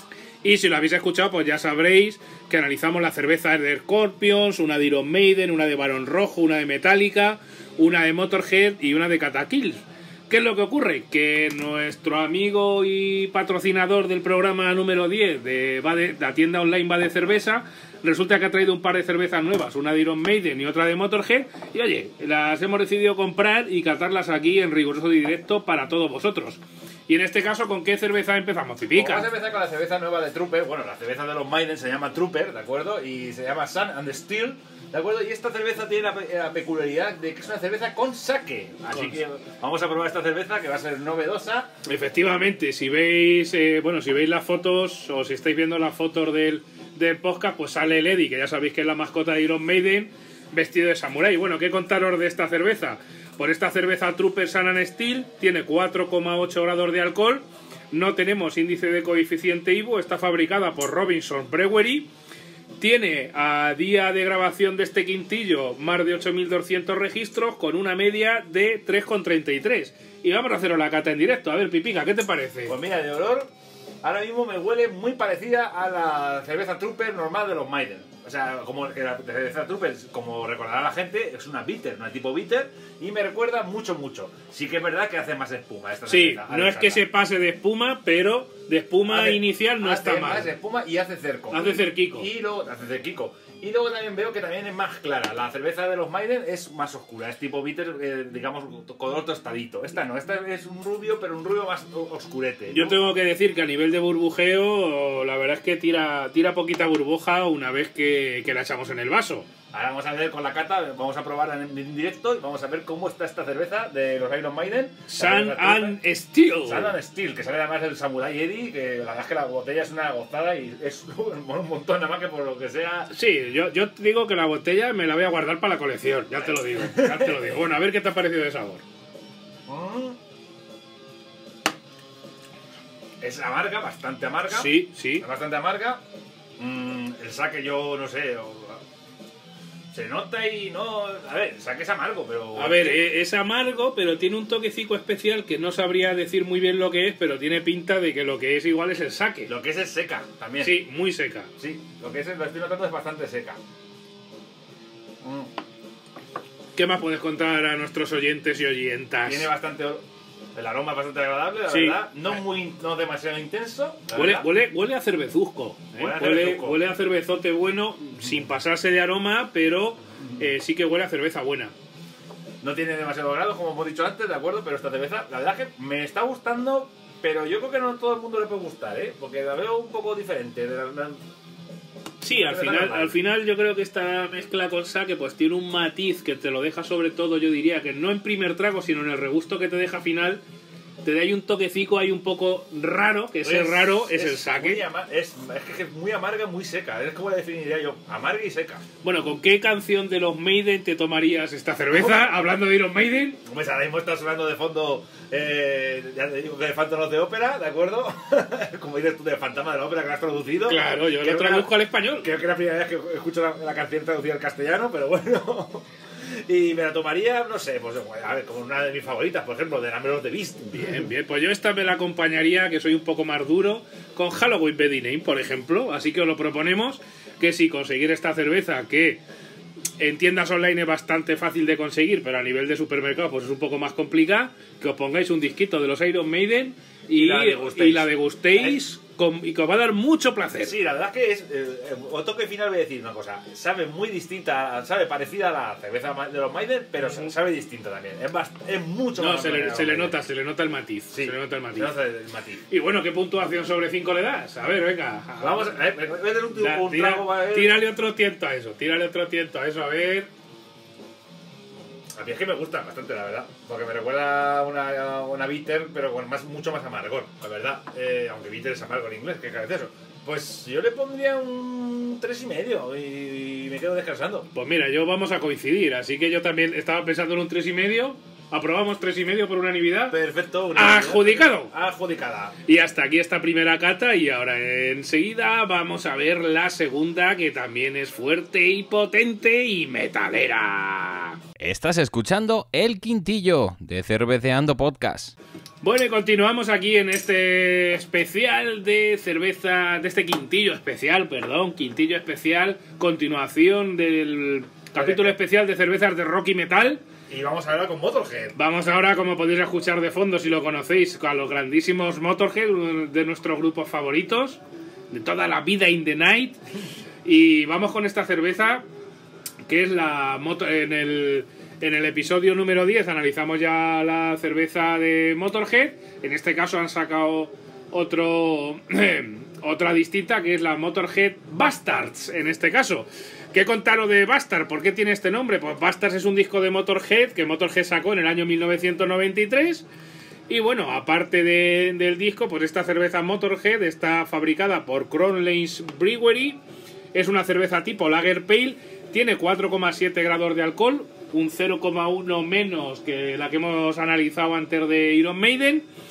Y si lo habéis escuchado, pues ya sabréis que analizamos las cervezas de Scorpions, una de Iron Maiden, una de Barón Rojo, una de Metallica, una de Motorhead y una de Catakills. ¿Qué es lo que ocurre? Que nuestro amigo y patrocinador del programa número 10 de, de la tienda online Va de Cerveza resulta que ha traído un par de cervezas nuevas, una de Iron Maiden y otra de Motorhead. Y oye, las hemos decidido comprar y catarlas aquí en riguroso directo para todos vosotros. Y en este caso, ¿con qué cerveza empezamos, Pipica? Vamos a empezar con la cerveza nueva de Trooper. Bueno, la cerveza de los Maiden se llama Trooper, ¿de acuerdo? Y se llama Sun and Steel, ¿de acuerdo? Y esta cerveza tiene la, pe- la peculiaridad de que es una cerveza con sake. Así Con que vamos a probar esta cerveza que va a ser novedosa. Efectivamente, si veis, eh, bueno, si veis las fotos o si estáis viendo las fotos del, del podcast, pues sale Eddie, que ya sabéis que es la mascota de Iron Maiden, vestido de samurái. Bueno, ¿qué contaros de esta cerveza? Por esta cerveza Trooper Sun and Steel tiene 4,8 grados de alcohol, no tenemos índice de coeficiente IBU, está fabricada por Robinson Brewery, tiene a día de grabación de este quintillo más de 8.200 registros con una media de 3,33. Y vamos a haceros la cata en directo. A ver, Pipica, ¿qué te parece? Pues mira, de olor, ahora mismo me huele muy parecida a la cerveza Trooper normal de los Maiden. O sea, como la cerveza Trooper, como recordará la gente, es una bitter, una tipo bitter, y me recuerda mucho, mucho. Sí que es verdad que hace más espuma esta Sí, cerveza. no es que se pase de espuma, pero de espuma Hace- inicial no hace está mal. espuma y hace cerco. Hace cerquico. Y luego hace cerquico. Y luego también veo que también es más clara. La cerveza de los Maiden es más oscura, es tipo bitter, eh, digamos, color tostadito. Esta no, esta es un rubio, pero un rubio más oscurete. Yo ¿no? tengo que decir que a nivel de burbujeo, la verdad es que tira, tira poquita burbuja una vez que, que la echamos en el vaso. Ahora vamos a ver con la cata, vamos a probarla en, directo y vamos a ver cómo está esta cerveza de los Iron Maiden. Sun cerveza and. Steel. Sun and Steel, que sale además del Samurai Eddie, que la verdad es que la botella es una gozada y es un montón, nada más que por lo que sea. Sí, yo, yo digo que la botella me la voy a guardar para la colección, ya te lo digo, ya te lo digo. Bueno, a ver qué te ha parecido de sabor. Mm. Es amarga, bastante amarga. Sí, sí. Es bastante amarga. Mm, el saque yo no sé. O- se nota y no. A ver, el saque es amargo, pero. A ver, es amargo, pero tiene un toquecico especial que no sabría decir muy bien lo que es, pero tiene pinta de que lo que es igual es el saque. Lo que es es seca también. Sí, muy seca. Sí, lo que es, lo estoy notando es bastante seca. Mm. ¿Qué más puedes contar a nuestros oyentes y oyentas? Tiene bastante. El aroma es bastante agradable, la Sí. verdad. No, muy, no demasiado intenso. Huele, huele, huele a cervezuzco. ¿eh? Huele a Huele, cervezuzco. huele a cervezote bueno, sin pasarse de aroma, pero eh, sí que huele a cerveza buena. No tiene demasiado grado, como hemos dicho antes, ¿de acuerdo? Pero esta cerveza, la verdad que me está gustando, pero yo creo que no a todo el mundo le puede gustar, ¿eh? Porque la veo un poco diferente. de la- Sí, al final, al final yo creo que esta mezcla con sake pues tiene un matiz que te lo deja sobre todo, yo diría que no en primer trago, sino en el regusto que te deja final, te da un toquecico ahí un poco raro, que ese raro es, el muy saque. es, es que es muy amarga, muy seca. Es como la definiría yo. Amarga y seca. Bueno, ¿con qué canción de los Maiden te tomarías esta cerveza? Hablando de Iron Maiden. Hombre, ahora mismo está sonando de fondo, eh, ya te digo de Fantasmas de Ópera, ¿de acuerdo? como dices tú, de Fantasma de la Ópera que has traducido. Claro, yo Creo lo traduzco al español. Creo que es la primera vez que escucho la, la canción traducida al castellano, pero bueno. Y me la tomaría, no sé, pues a ver, como una de mis favoritas, por ejemplo, de Number of the Beast. Bien, bien, pues yo esta me la acompañaría, que soy un poco más duro, con Halloween Bedy Name, por ejemplo. Así que os lo proponemos que si conseguir esta cerveza, que en tiendas online es bastante fácil de conseguir, pero a nivel de supermercado pues es un poco más complicada, que os pongáis un disquito de los Iron Maiden y, Y la degustéis. y la degustéis con- y que os va a dar mucho placer. Sí, la verdad es que es. Eh, eh, o toque final voy a decir una cosa. Sabe muy distinta, sabe parecida a la cerveza de los Maiden, pero sabe distinta también. Es, bast- es mucho No, más. se le, se le nota, se le nota el matiz. Sí, se le nota el matiz. el matiz. Y bueno, ¿qué puntuación sobre 5 le das? A ver, venga. Vamos, a ver, a tener un, tira- trago. a ver. tírale otro tiento a eso, tírale otro tiento a eso, a ver. A mí es que me gusta bastante, la verdad. Porque me recuerda a una, una bitter, pero con más, mucho más amargor, la verdad. Eh, aunque bitter es amargo en inglés, que eso. Pues yo le pondría un tres y medio y me quedo descansando. Pues mira, yo vamos a coincidir, así que yo también estaba pensando en un 3,5. y medio. Aprobamos 3,5 y medio por unanimidad. Perfecto. una- Adjudicado. Adjudicada. Y hasta aquí esta primera cata y ahora enseguida vamos a ver la segunda que también es fuerte y potente y metalera. Estás escuchando El Quintillo de Cerveceando Podcast. Bueno, y continuamos aquí en este especial de cerveza, de este quintillo especial, perdón, quintillo especial, continuación del capítulo especial de cervezas de rock y metal. Y vamos a hablar con Motorhead. Vamos ahora, como podéis escuchar de fondo si lo conocéis, a los grandísimos Motorhead, uno de nuestros grupos favoritos, de toda la vida in the night. Y vamos con esta cerveza, que es la moto en el, en el episodio número 10 analizamos ya la cerveza de Motorhead. En este caso han sacado otro otra distinta que es la Motorhead Bastards en este caso. ¿Qué contaros de Bastard? ¿Por qué tiene este nombre? Pues Bastards es un disco de Motorhead que Motorhead sacó en el año 1993. Y bueno, aparte de- del disco, pues esta cerveza Motorhead está fabricada por Crown Lanes Brewery. Es una cerveza tipo Lager Pale. Tiene 4,7 grados de alcohol, un 0,1 menos que la que hemos analizado antes de Iron Maiden.